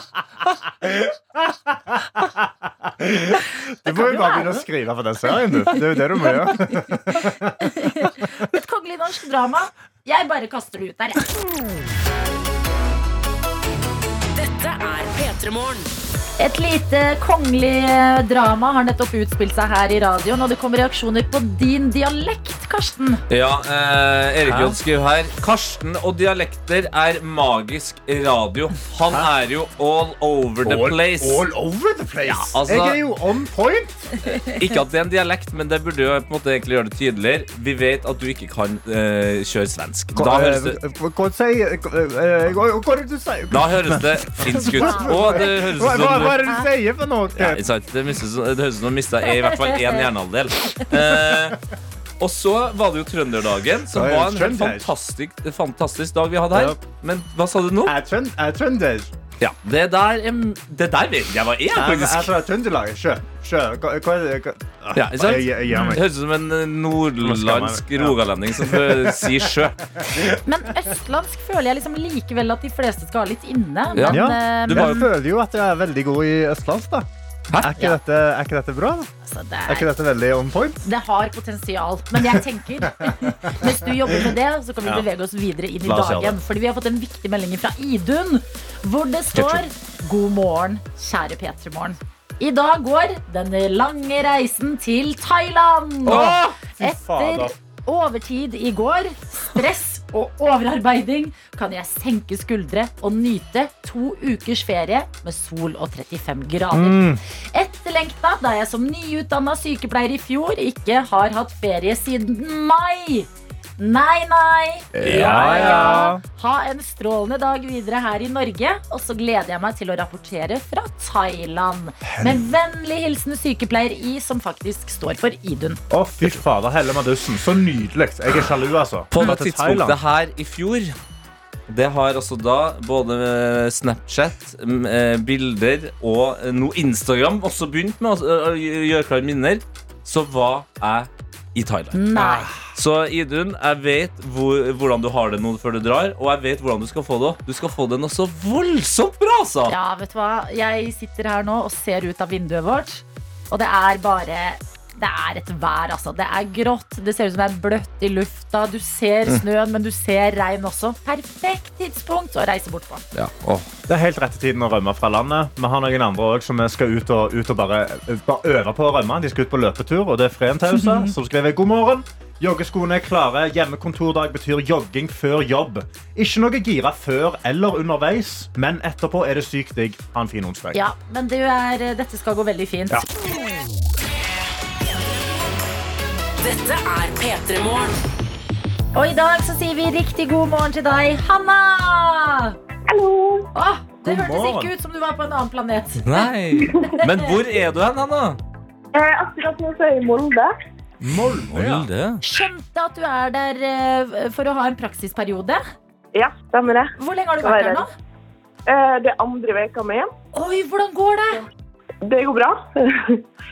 Du må jo bare begynne å skrive for den serien, du. Det er jo det du må gjøre. Et kongelig norsk drama. Jeg bare kaster det ut der, jeg. Dette er P3 Morgen. Et lite kongelig drama har nettopp utspilt seg her i radioen, og det kommer reaksjoner på din dialekt, Karsten. Ja, eh, Erik Jodd skriver her Karsten og dialekter er magisk radio. Han er jo all over the place. All over the place. Ja, altså- jeg er jo on point. Ikke at det er en dialekt, men det burde jo på en måte egentlig gjøre det tydeligere. Vi vet at du ikke kan eh, kjøre svensk. Da høres det, Hva hva sier eh, Hva hva er det du sier? da høres det finsk ut. Og det høres Hva, ut hva, som hva er det du sier for noe? Ja, ikke sant? det, mistes, det høres ut som du mista i hvert fall én hjernehalvdel. Eh, og så var det jo Trønderdagen, som Ja, ja, var en helt fantastisk, fantastisk dag vi hadde her. Ja. Men hva sa du nå? Jeg er trønd- er trønder. Ja, Det der, det der vet jeg hva er, Jeg jeg er faktisk. fra Trøndelag. Sjø. Sjø. Hva, hva er det? Hva- Ja, ikke sant? Jeg, jeg, høres ut som en eh, nordlandsk Ja. rogalending som eh, sier sjø. Men østlandsk føler jeg liksom likevel at de fleste skal ha litt inne. Men, Ja, eh, Du men jeg føler jo at jeg er veldig god i østlandsk, da. Hæ? Er ikke, Ja. dette, er ikke dette bra? da? altså, det, Er ikke er, dette veldig on point? det har potensial. Men jeg tenker mens du jobber med det, så kan vi Ja. bevege oss videre inn i dagen. Fordi vi har fått en viktig melding fra Idun, hvor det står God morgen, kjære P3 Morgen. I dag går den lange reisen til Thailand. Åh, Etter overtid i går, stress og overarbeiding kan jeg senke skuldre og nyte to ukers ferie med sol og 35 grader. Mm. Etterlengta da jeg som nyutdanna sykepleier i fjor ikke har hatt ferie siden mai. Nei, nei. Ja, ja. Ha en strålende dag videre her i Norge. Og så gleder jeg meg til å rapportere fra Thailand. Med vennlig hilsen sykepleier I, som faktisk står for Idun. Å, fy fader, Helle Madussen. Så nydelig. Jeg er sjalu, altså. På det tidspunktet her i fjor det har altså da både eh, Snapchat, eh, bilder og noe nå Instagram også begynt med å å gjøre klar minner. Så var jeg i Thailand. Nei. Så Idun, jeg vet hvor, hvordan du har det nå før du drar, og jeg vet hvordan du skal få det. Du skal få det noe så voldsomt bra, altså! Ja, vet du hva? Jeg sitter her nå og ser ut av vinduet vårt, og det er bare det er et vær, altså. Det er grått, det ser ut som det er bløtt i lufta. Du ser snøen, men du ser regn også. Perfekt tidspunkt å reise bort på. Ja. Oh. Det er helt rette tiden å rømme fra landet. Vi har noen andre òg som skal ut og, ut og bare, bare øve på å rømme. De skal ut på løpetur, og det er Fren Tausa som skriver god morgen. Joggeskoene er klare. Hjemmekontordag betyr jogging før jobb. Ikke noe gira før eller underveis, men etterpå er det sykt digg. Ha en fin onsdag. Ja, men det er, dette skal gå veldig fint. Ja. Dette er P3 Morgen. Og i dag så sier vi riktig god morgen til deg, Hanna! Hallo. Åh, det God hørtes morgen. ikke ut som du var på en annen planet. Nei. Men hvor er du hen, Hanna? Eh, akkurat nå så er jeg i Molde. Molde, ja. Skjønte at du er der eh, for å ha en praksisperiode. Ja, stemmer det. Hvor lenge har du Skal vært være nå? Eh, det er andre veka med. Oi, hvordan går det? Det går bra.